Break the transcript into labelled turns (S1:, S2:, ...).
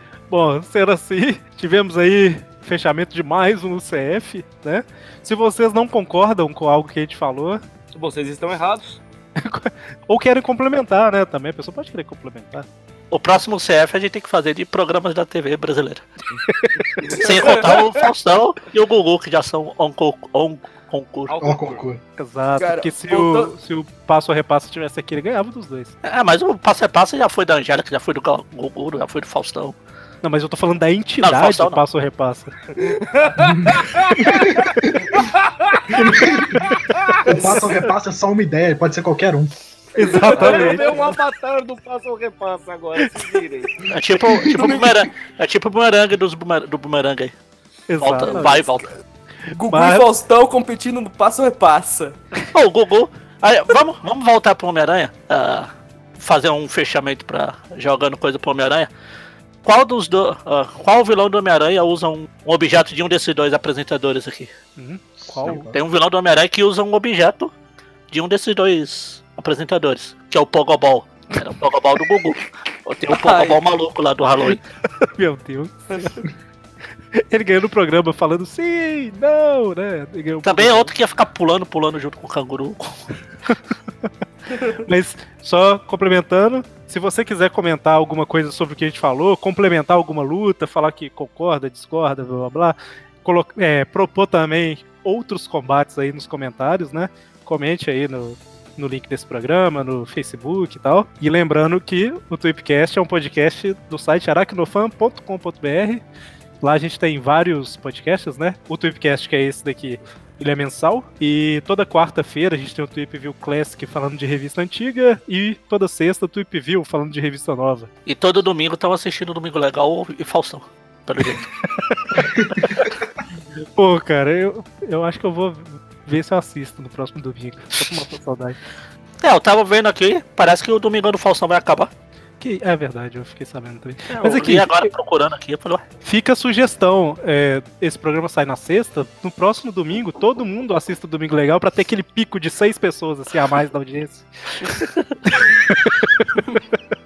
S1: Bom, sendo assim, tivemos aí fechamento de mais um CF, né? Se vocês não concordam com algo que a gente falou,
S2: Vocês estão errados.
S1: ou querem complementar, né? Também a pessoa pode querer complementar.
S3: O próximo CF a gente tem que fazer de programas da TV brasileira. Sem contar o Faustão e o Gugu, que já são on, co- on concurso.
S4: Ó, concurso.
S1: Exato,
S5: Cara,
S1: porque se,
S5: voltando-
S1: o, se o passo a repasso tivesse aqui, ele ganhava dos dois.
S3: É, mas o passo a passo já foi da Angélica, já foi do Gal- Gugu, já foi do Faustão.
S1: Não, mas eu tô falando da entidade
S3: Não, Faustão
S1: do
S3: não.
S1: passo a repasso.
S4: O passo ou repasso é só uma ideia, ele pode ser qualquer um.
S1: Exatamente.
S2: Deu um avatar do passo ao repasso agora, se virem.
S3: É tipo, tipo bumerangue, é tipo bumerangue dos bumer, do bumerangue aí. Volta,
S1: Exatamente.
S3: vai e volta.
S5: Gugu
S1: Mas-
S5: e Faustão competindo no passo a repassa.
S3: Ô, o Gugu, aí, vamos, vamos voltar pro Homem-Aranha? ah, fazer um fechamento pra jogando coisa pro Homem-Aranha. Qual dos do, ah, qual vilão do Homem-Aranha usa um, um objeto de um desses dois apresentadores aqui?
S1: Qual?
S3: Tem um vilão do Homem-Aranha que usa um objeto de um desses dois apresentadores, que é o Pogobol. Era o Pogobol do Gugu. Tem o Pogobol maluco lá do Halloween.
S1: Meu Deus. do céu. Ele ganhou no programa falando sim, não, né? Ele ganhou o
S3: Também é
S1: programa.
S3: outro que ia ficar pulando, pulando junto com o canguru.
S1: Mas só complementando, se você quiser comentar alguma coisa sobre o que a gente falou, complementar alguma luta, falar que concorda, discorda, blá blá blá, colo- é, propor também outros combates aí nos comentários, né? Comente aí no, no link desse programa, no Facebook e tal. E lembrando que o Tweepcast é um podcast do site aracnofan.com.br. Lá a gente tem vários podcasts, né? O Tweepcast, que é esse daqui, ele é mensal. E toda quarta-feira a gente tem o Tweep View Classic falando de revista antiga. E toda sexta o Tweep View falando de revista nova.
S3: E todo domingo estão assistindo Domingo Legal e Faustão. Pelo jeito.
S1: Pô, cara, eu, eu acho que eu vou ver se eu assisto no próximo domingo. Só pra matar a saudade.
S3: É, eu tava vendo aqui, parece que o Domingão do Faustão vai acabar.
S1: Que, é verdade, eu fiquei sabendo também.
S3: É, Mas
S1: Mas
S3: aqui,
S1: aqui,
S3: e agora procurando aqui, eu falei, ué,
S1: Fica a sugestão. é, esse programa sai na sexta. No próximo domingo, todo mundo assista o Domingo Legal pra ter aquele pico de seis pessoas assim a mais da audiência.